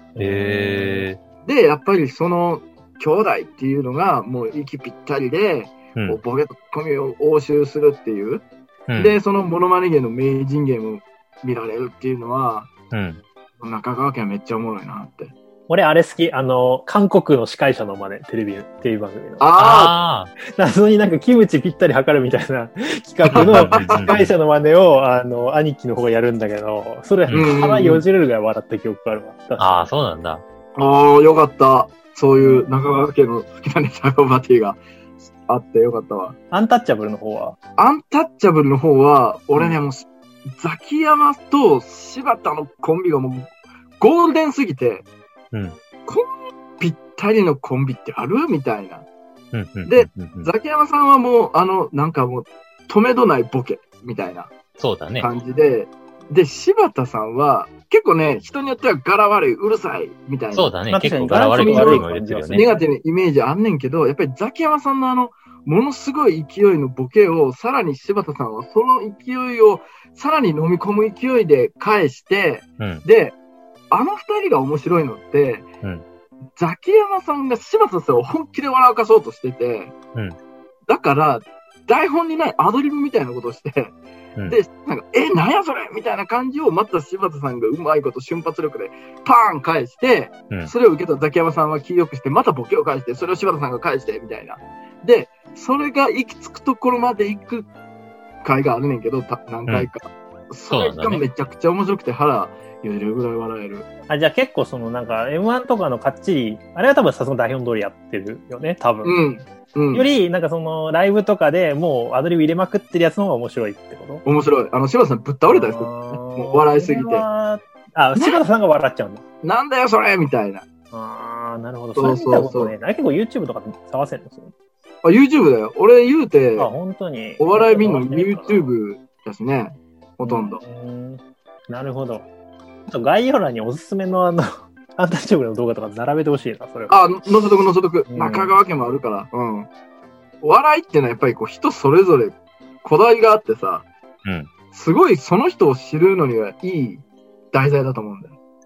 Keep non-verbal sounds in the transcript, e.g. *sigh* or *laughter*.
え。で、やっぱりその、兄弟っていうのがもう息ぴったりで、う。こうんボケとツッコミを応酬するっていう。うんで、そのモノマネ芸の名人芸も見られるっていうのは、うん。中川家はめっちゃおもろいなって。俺、あれ好き。あの、韓国の司会者の真似、テレビ、テレビ番組の。ああああ。謎になんかキムチぴったり測るみたいな *laughs* 企画の司会者の真似を、あの、兄貴の方がやるんだけど、それ、うん腹よじれるぐらい笑った記憶があるわ。ああ、そうなんだ。ああ、よかった。そういう中川家の好きなネタのバティがあってよかったわ。アンタッチャブルの方は。アンタッチャブルの方は、俺ね、もう、ザキヤマと柴田のコンビがもう、ゴールデンすぎて、うん。ぴったりのコンビってあるみたいな。うん。うんで、うんうんザキヤマさんはもう、あの、なんかもう、止めどないボケ、みたいな。そうだね。感じで、で、柴田さんは、結構ね、人によっては柄悪い、うるさい、みたいな。そうだねま。あ結構確か柄に悪柄い悪い悪いも出てるよネね。ガティブなイメージあんねんけど、やっぱりザキヤマさんのあの、ものすごい勢いのボケを、さらに柴田さんはその勢いを、さらに飲み込む勢いで返して、うん。で、あの二人が面白いのって、うんザキヤマさんが柴田さんを本気で笑かそうとしてて、うんだから、台本にないアドリブみたいなことをして、うんで、なんか、え、なんやそれみたいな感じを、また柴田さんがうまいこと瞬発力で、パーン返して、うんそれを受けたザキヤマさんは気よくして、またボケを返して、それを柴田さんが返して、みたいな。で、それが行き着くところまで行く回があるねんけど、た何回か。それそうなんがだねめちゃくちゃ面白くて腹よじるぐらい笑える。あ、じゃあ結構そのなんか M1 とかのかっちり、あれは多分さすが代表通りやってるよね、多分。うん。うん。より、なんかそのライブとかでもうアドリブ入れまくってるやつの方が面白いってこと面白い。あの、柴田さんぶっ倒れたんですよ。もう笑いすぎてあ、柴田さんが笑っちゃうんだ。なんだよ、それみたいな。ああ、なるほど。そそれうそうそう見たことねえな。結構 YouTube とかで探せるんですよ。あ、YouTube だよ。俺言うて、あ、本当に。お笑い見んの YouTube だしね。ほとんどう。ーん。なるほど。あと概要欄におすすめのあ *laughs* の、アンタッチャブルの動画とか並べてほしいな、それは。あ、のぞとくのぞとく。うん中川家もあるから。うん。お笑いってのはやっぱりこう人それぞれこだわりがあってさ、うんすごいその人を知るのにはいい題材だと思うんだよ。